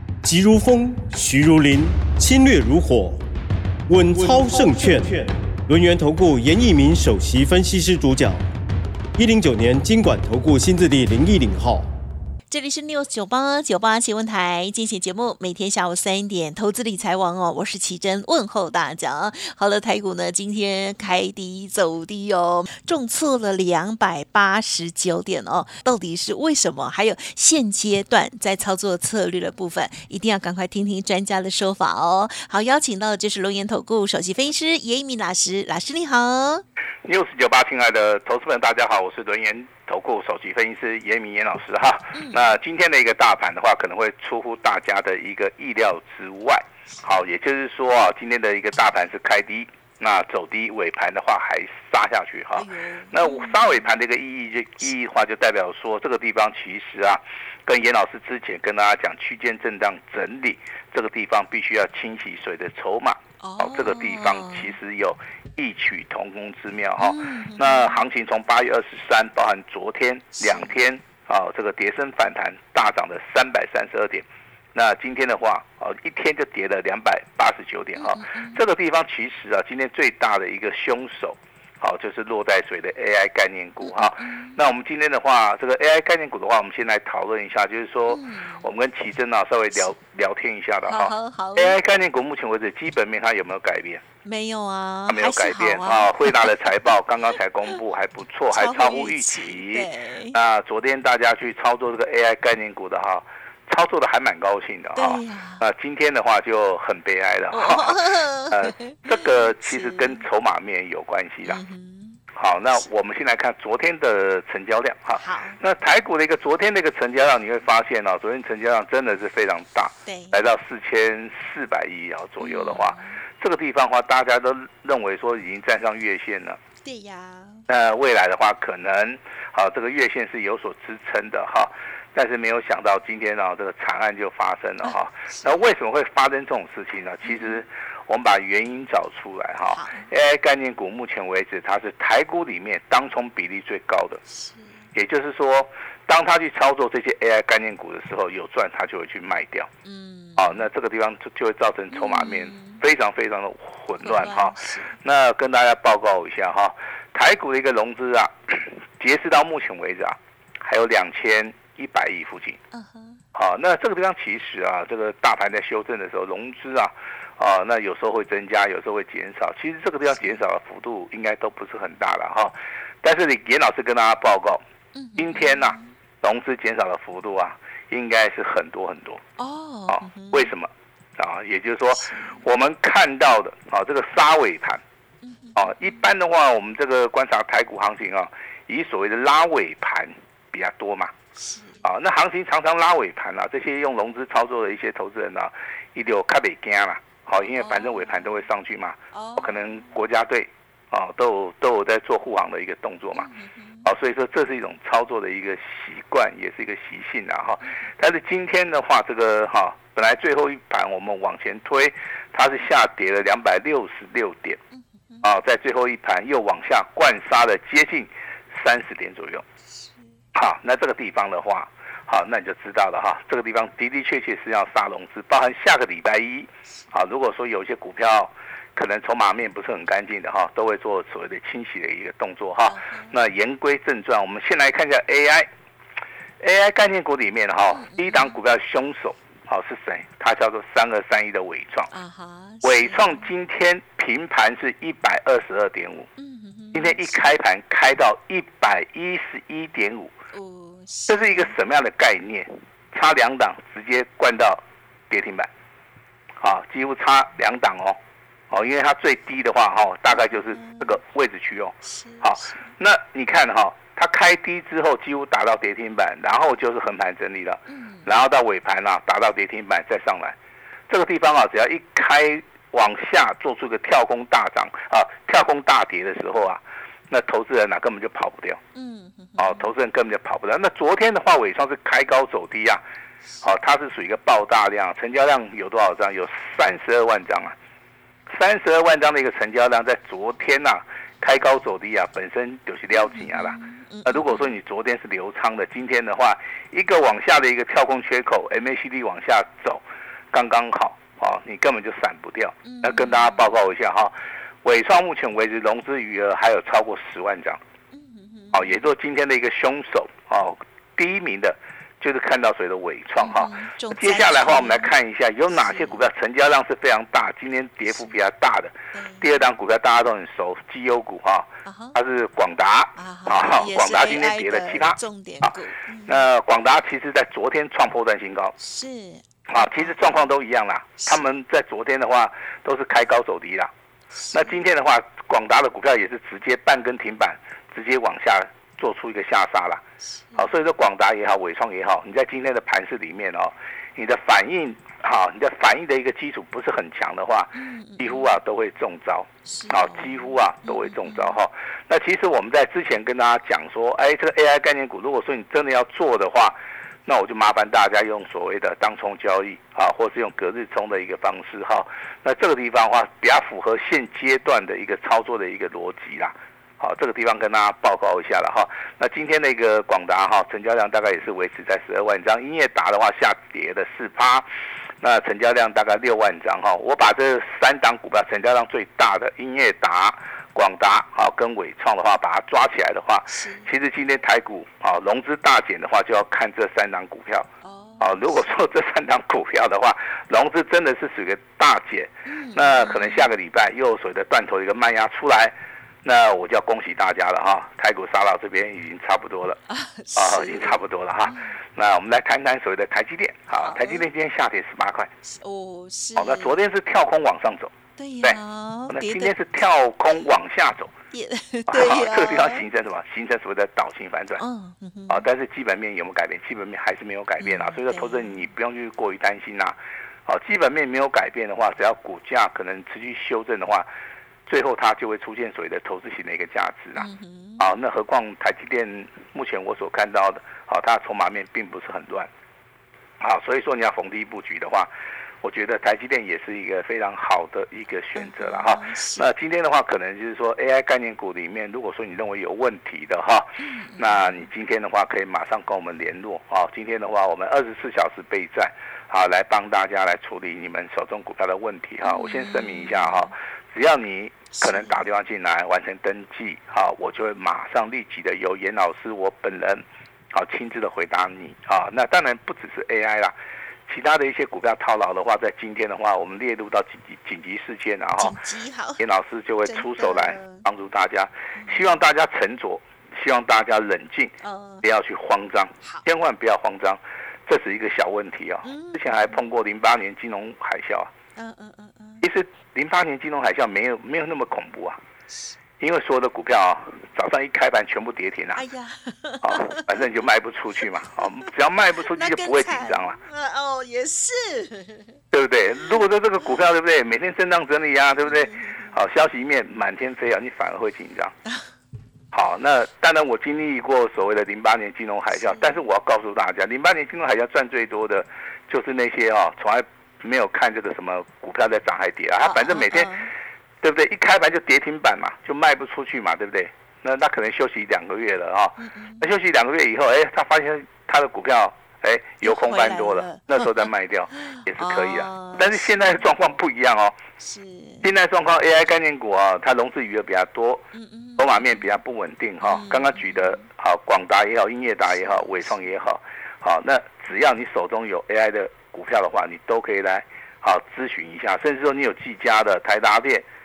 急如风，徐如林，侵略如火，稳操胜券。轮源投顾严义民首席分析师主讲。一零九年金管投顾新字第零一零号。这里是 News 九八九八新闻台，精选节目，每天下午三点，投资理财王哦，我是奇珍，问候大家。好了，台股呢今天开低走低哦，重挫了两百八十九点哦，到底是为什么？还有现阶段在操作策略的部分，一定要赶快听听专家的说法哦。好，邀请到的就是龙岩投顾首席分析师严一鸣老师，老师你好。News 九八，亲爱的投资们，大家好，我是轮岩投顾首席分析师严明严老师哈。那今天的一个大盘的话，可能会出乎大家的一个意料之外。好，也就是说啊，今天的一个大盘是开低，那走低，尾盘的话还杀下去哈。那杀尾盘的一个意义就意义的话，就代表说这个地方其实啊，跟严老师之前跟大家讲区间震荡整理，这个地方必须要清洗水的筹码。哦，这个地方其实有异曲同工之妙哈。那行情从八月二十三，包含昨天两天啊，这个跌升反弹大涨了三百三十二点。那今天的话，哦，一天就跌了两百八十九点哈。这个地方其实啊，今天最大的一个凶手。好，就是落在水的 AI 概念股哈。那我们今天的话，这个 AI 概念股的话，我们先来讨论一下，就是说，我们跟奇珍啊稍微聊聊天一下的哈。好，好。AI 概念股目前为止基本面它有没有改变？没有啊，它没有改变啊。惠达的财报 刚刚才公布，还不错，还超乎预期。那昨天大家去操作这个 AI 概念股的哈。操作的还蛮高兴的哈，啊，今天的话就很悲哀了哈，呃，这个其实跟筹码面有关系的。好，那我们先来看昨天的成交量哈。好，那台股的一个昨天的一个成交量，你会发现哦，昨天成交量真的是非常大，对，来到四千四百亿啊左右的话，这个地方的话，大家都认为说已经站上月线了。对呀。那未来的话，可能好这个月线是有所支撑的哈。但是没有想到今天呢，这个惨案就发生了哈。那为什么会发生这种事情呢？其实我们把原因找出来哈。AI 概念股目前为止，它是台股里面当冲比例最高的。也就是说，当他去操作这些 AI 概念股的时候，有赚他就会去卖掉。嗯。好，那这个地方就就会造成筹码面非常非常的混乱哈。那跟大家报告一下哈，台股的一个融资啊，截至到目前为止啊，还有两千。一百亿附近，嗯哼，好，那这个地方其实啊，这个大盘在修正的时候，融资啊，啊，那有时候会增加，有时候会减少，其实这个地方减少的幅度应该都不是很大了哈。但是你严老师跟大家报告，今天呐，融资减少的幅度啊，应该是很多很多哦。好，为什么？啊，也就是说，我们看到的啊，这个沙尾盘，啊，一般的话，我们这个观察台股行情啊，以所谓的拉尾盘比较多嘛。啊，那行情常常拉尾盘啊，这些用融资操作的一些投资人呢，一定开北惊啦。好，因为反正尾盘都会上去嘛。哦。可能国家队啊，都有都有在做护航的一个动作嘛。好，所以说这是一种操作的一个习惯，也是一个习性啊哈。但是今天的话，这个哈，本来最后一盘我们往前推，它是下跌了两百六十六点。啊，在最后一盘又往下灌杀了接近三十点左右。好，那这个地方的话，好，那你就知道了哈。这个地方的的确确是要杀融资，包含下个礼拜一，啊，如果说有一些股票可能筹码面不是很干净的哈，都会做所谓的清洗的一个动作哈。那言归正传，我们先来看一下 AI，AI 概念股里面哈，第一档股票凶手好是谁？它叫做三二三一的伟创。啊哈，伟创今天平盘是一百二十二点五。今天一开盘开到一百一十一点五，这是一个什么样的概念？差两档直接灌到跌停板，好，几乎差两档哦，哦，因为它最低的话哈，大概就是这个位置区哦。好，那你看哈，它开低之后几乎打到跌停板，然后就是横盘整理了，然后到尾盘啊打到跌停板再上来，这个地方啊，只要一开。往下做出一个跳空大涨啊，跳空大跌的时候啊，那投资人呢根本就跑不掉。嗯，哦，投资人根本就跑不掉。那昨天的话，伟创是开高走低啊，好，它是属于一个爆大量，成交量有多少张？有三十二万张啊，三十二万张的一个成交量，在昨天呐开高走低啊，本身就是撩紧啊啦。那如果说你昨天是流仓的，今天的话，一个往下的一个跳空缺口，MACD 往下走，刚刚好哦，你根本就闪不掉。那跟大家报告一下哈，伟创目前为止融资余额还有超过十万张。哦，也就是今天的一个凶手哦，第一名的，就是看到谁的伟创哈。接下来的话，我们来看一下有哪些股票成交量是非常大，今天跌幅比较大的。第二档股票大家都很熟，绩优股哈，它是广达啊，广达今天跌了七八。重点股。那广达其实在昨天创破断新高。是。啊，其实状况都一样啦。他们在昨天的话都是开高走低啦。那今天的话，广达的股票也是直接半根停板。直接往下做出一个下杀了，好，所以说广达也好，伟创也好，你在今天的盘市里面哦，你的反应好，你的反应的一个基础不是很强的话，几乎啊都会中招，好，几乎啊都会中招哈。那其实我们在之前跟大家讲说，哎，这个 AI 概念股，如果说你真的要做的话，那我就麻烦大家用所谓的当冲交易啊，或是用隔日冲的一个方式哈。那这个地方的话，比较符合现阶段的一个操作的一个逻辑啦。好，这个地方跟大家报告一下了哈。那今天那个广达哈，成交量大概也是维持在十二万张。英业达的话下跌的四趴，那成交量大概六万张哈。我把这三档股票成交量最大的英业达、广达啊跟伟创的话，把它抓起来的话，其实今天台股啊融资大减的话，就要看这三档股票。哦，如果说这三档股票的话，融资真的是属于大减，那可能下个礼拜又所谓的断头一个慢压出来。那我就要恭喜大家了哈，台股杀到这边已经差不多了啊，已经差不多了哈。那我们来谈谈所谓的台积电啊，台积电今天下跌十八块哦，是。好，那昨天是跳空往上走，对呀，那今天是跳空往下走，对呀，这个地方形成什么？形成所谓的倒型反转，嗯啊，但是基本面有没有改变？基本面还是没有改变啊，所以说投资人你不用去过于担心呐。好，基本面没有改变的话，只要股价可能持续修正的话。最后它就会出现所谓的投资型的一个价值啦，啊，那何况台积电目前我所看到的，好，它的筹码面并不是很乱，啊，所以说你要逢低布局的话，我觉得台积电也是一个非常好的一个选择了哈。那今天的话，可能就是说 AI 概念股里面，如果说你认为有问题的哈，那你今天的话可以马上跟我们联络啊。今天的话，我们二十四小时备战，好，来帮大家来处理你们手中股票的问题哈。我先声明一下哈，只要你。可能打电话进来完成登记，好，我就会马上立即的由严老师我本人，好亲自的回答你啊。那当然不只是 AI 啦，其他的一些股票套牢的话，在今天的话，我们列入到紧急紧急事件了哈。严老师就会出手来帮助大家，希望大家沉着，希望大家冷静，不要去慌张，千万不要慌张，这是一个小问题啊。之前还碰过零八年金融海啸啊。嗯嗯嗯嗯。其实零八年金融海啸没有没有那么恐怖啊，因为所有的股票啊，早上一开盘全部跌停了。哎呀，啊，反正你就卖不出去嘛，哦，只要卖不出去就不会紧张了。哦，也是，对不对？如果说这个股票对不对，每天震荡整理啊，对不对？好，消息面满天飞啊，你反而会紧张。好，那当然我经历过所谓的零八年金融海啸，但是我要告诉大家，零八年金融海啸赚最多的就是那些啊，从来。没有看这个什么股票在涨还跌啊，他反正每天，对不对？一开盘就跌停板嘛，就卖不出去嘛，对不对？那那可能休息两个月了啊，那休息两个月以后，哎，他发现他的股票，哎，有空翻多了，那时候再卖掉 也是可以啊。但是现在的状况不一样哦，是现在状况 AI 概念股啊，它融资余额比较多，嗯嗯，筹码面比较不稳定哈。刚刚举的好，广达也好，英业达也好，伟创也好，好，那只要你手中有 AI 的。股票的话，你都可以来好咨询一下，甚至说你有技嘉的、台达电，